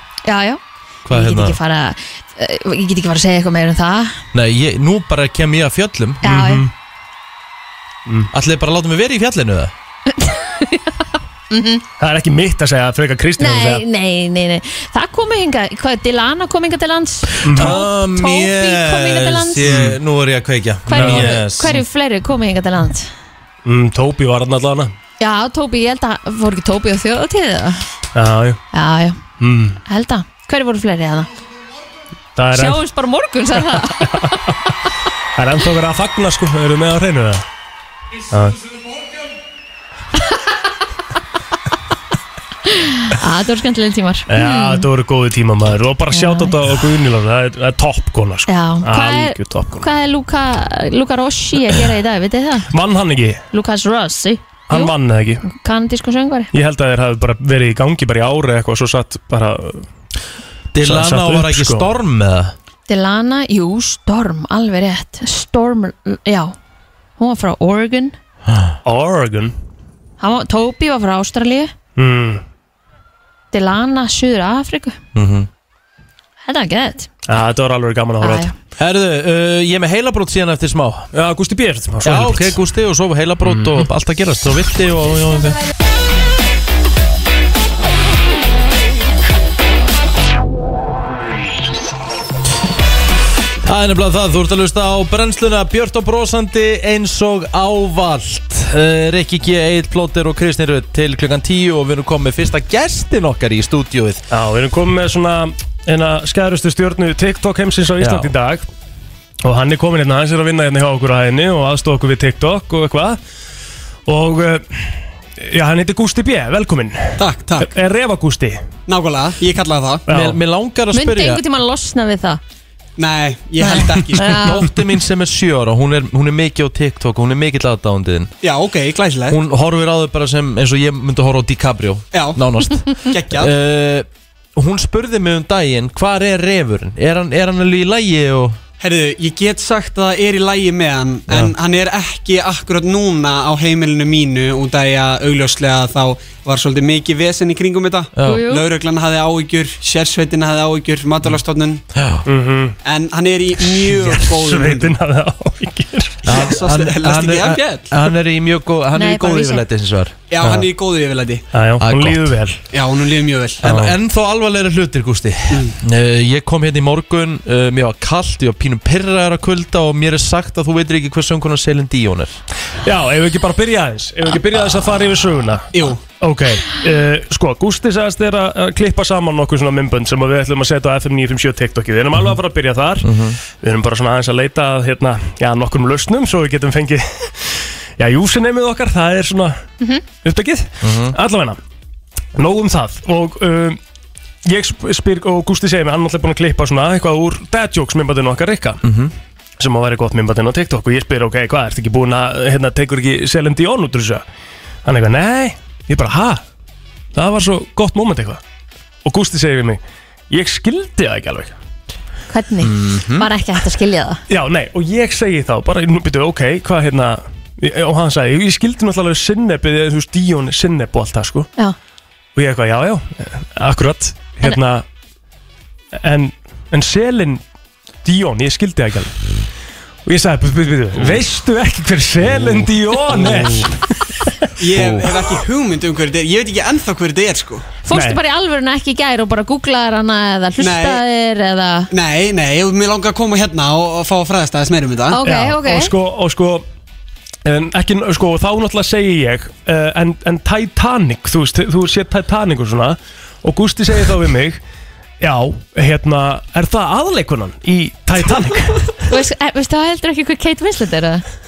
já, já Hvað Ég get hérna? ekki fara eh, Ég get ekki fara að segja eitthvað meira um það Nei, ég, nú bara kem ég að fjöllum Já, já, Mhm. Ætlið bara að láta mig vera í fjallinu það? Það er ekki mitt að segja að freka Kristín að nei, segja nei, nei, nei Það komu hinga, hvað, Dilana kom hinga til lands Mm. Tó- Tóbi kom hinga til lands Ah, ég, Nú er ég að kveikja Hverju, Yes. hverju fleiri komu hinga til lands? mm, Tóbi var hann allavega Já, Tóbi, ég held að, voru ekki Tóbi á þjóðatíð eða? Já, já Já, já, mm, held að Hverju voru fleiri eða? Það er, enn, Sjáumst bara morgun, sagði það það er ennþá verið að fagna sko Eru með á hreinu það? Á, Það voru skemmtilegir tímar Hmm. Já, þetta voru góði tíma maður Og bara sjátt þetta á Guðni Lára Það er, það er toppkona sko Já, hvað er- Algjör toppkona Hvað er Luka, Luka Rossi að gera í dag, vitið þið það? Vann hann ekki? Lukas Rossi Hann Jú, vann eða ekki? kanadísku söngvari Ég held að þeir hafi bara verið í gangi bara í ári eitthvað Svo satt bara Satt- Dilana satt var upp, ekki sko. storm með það Delana, jú, Storm, alveg rétt Storm, já Hún var frá Oregon Oregon Hann var, Toby var frá Ástralíu mm. Delana, Suður Afriku Mhm. Þetta er gett Já, þetta var alveg gaman að horfa á þetta. Herðu, uh, ég er með heilabrót síðan eftir smá Já, Gusti Björn var svo Já, helbrigt. ok, Gústi og svo heilabrót og allt að gerast Svo vilti og, og, og Það er nefnilega það, þú ert að lusta á brennsluna Björn og brosandi eins og ávallt uh, Rikki G, Egil Plóter og Kristnir Rutt til klukkan 10 og við erum komið fyrsta gestin okkar í stúdíóið Já, við erum komið með svona eina skæðrustu stjórnu TikTok heimsins á Íslandi Já. í dag og hann er komin hérna, hans er að vinna hérna hjá okkur að henni og aðstofa okkur við TikTok og eitthvað og eh, já, hann heitir Gústi B, velkomin Takk, takk, Er Reva Gústi? nákvæmlega, ég kallaði það Já. Mér, mér langar að Myndi spyrja einhvern tímann losna við það Nei, ég held ekki sko. Já. Dóttir mín sem er sjöra, hún er, hún er mikið á TikTok og hún er mikið aðdáðundiðin Já, ok, glæsilegt Hún horfir á þau bara sem eins og ég myndi horfa á DiCaprio Já, Nánast geggjað uh, Hún spurði mig um daginn Hvar er refurinn? Er hann, er hann alveg í lægi? Og... Herðu, ég get sagt að það er í lægi með hann En hann er ekki akkurat núna á heimilinu mínu Út af því að augljóslega þá var svolítið mikið vesen í kringum þetta Jú, jú. Lauruglan hafði áhyggjur, sérsveitin hafði áhyggjur, matalastofnun Já, En hann er í mjög góðum höndum. Sveitin að það áhyggjur Hann- hann, Lestu ekki af er, fjall? hann er í mjög góð Hann Nei, er í góð bara vísa. yfirleiti sem svar Já, hann er í góðu yfirleiti Já, Það já, er hún gott. líður vel Já, hún líður mjög vel En, en þó alvarlegri hlutir, Gústi uh, Ég kom hérna í morgun uh, Mér var kallt, ég var pínum pirraðar að kulda Og mér er sagt að þú veitir ekki hver sönguna Selin Díón er Já, ef við ekki bara byrja aðeins Ef við ekki byrja aðeins að fara yfir söguna Jú, Ok, uh, sko, Gústi sagðist þér að að klippa saman nokkuð svona mymbönd sem að við ætlum að setja á FM 957 TikTokið Við erum alveg að fara að byrja þar Við erum bara svona aðeins að leita að hérna, já, nokkrum lausnum svo við getum fengið Já, usernameið okkar, það er svona uppdagið Allavegna, nóg um það Og um, ég sp- spyr, og Gústi segir mér, hann er alltaf búin að klippa svona eitthvað úr dad jokes mymböndinu okkar Rikka sem að væri gott mymbandinn á TikTok og ég spyr, ok, hvað, ertu ekki búin að, hérna, tekur ekki Selin Dion út úr þessu? Hann eitthvað, nei, ég bara, ha? Það var svo gott moment eitthvað. Og Gústi segir við mig, ég skildi það ekki alveg. Hvernig? Mhm. Var ekki hægt að skilja það Já, nei, og ég segi þá, bara, nú byrju, ok, hvað, hérna, ég- og hann sagði, ég skildi náttúrulega sinnebið, eða, þú veist, Dion sinneb og allt það, sko. Já, Og ég eitthvað, já, já, eh, akkurat, hérna, en, en Selin Dion, ég skildi það ekki alveg. Og ég sagði, byrju, byrju, byrju, veistu ekki hver Selin Dion er? ég hef ekki hugmynd um hverju þetta er Ég veit ekki ennþá hverju þetta er sko fórstu Nei. bara í alvöruna ekki í gær og bara googlaðir hana eða hlustaðir eða Nei, nei, ég- mér langar að koma hérna og, og fá að fræðast aðeins meira um þetta Ok, Já, ok Og sko, og sko En ekki, sko, þá náttúrulega segi ég uh, en, en Titanic, þú veist, þú sér Titanic og svona Og Gusti segir þá við mig Já, hérna, er það aðleikunan í Titanic? Veist- eh, Veistu það heldur ekki hver Kate Winslet er eða?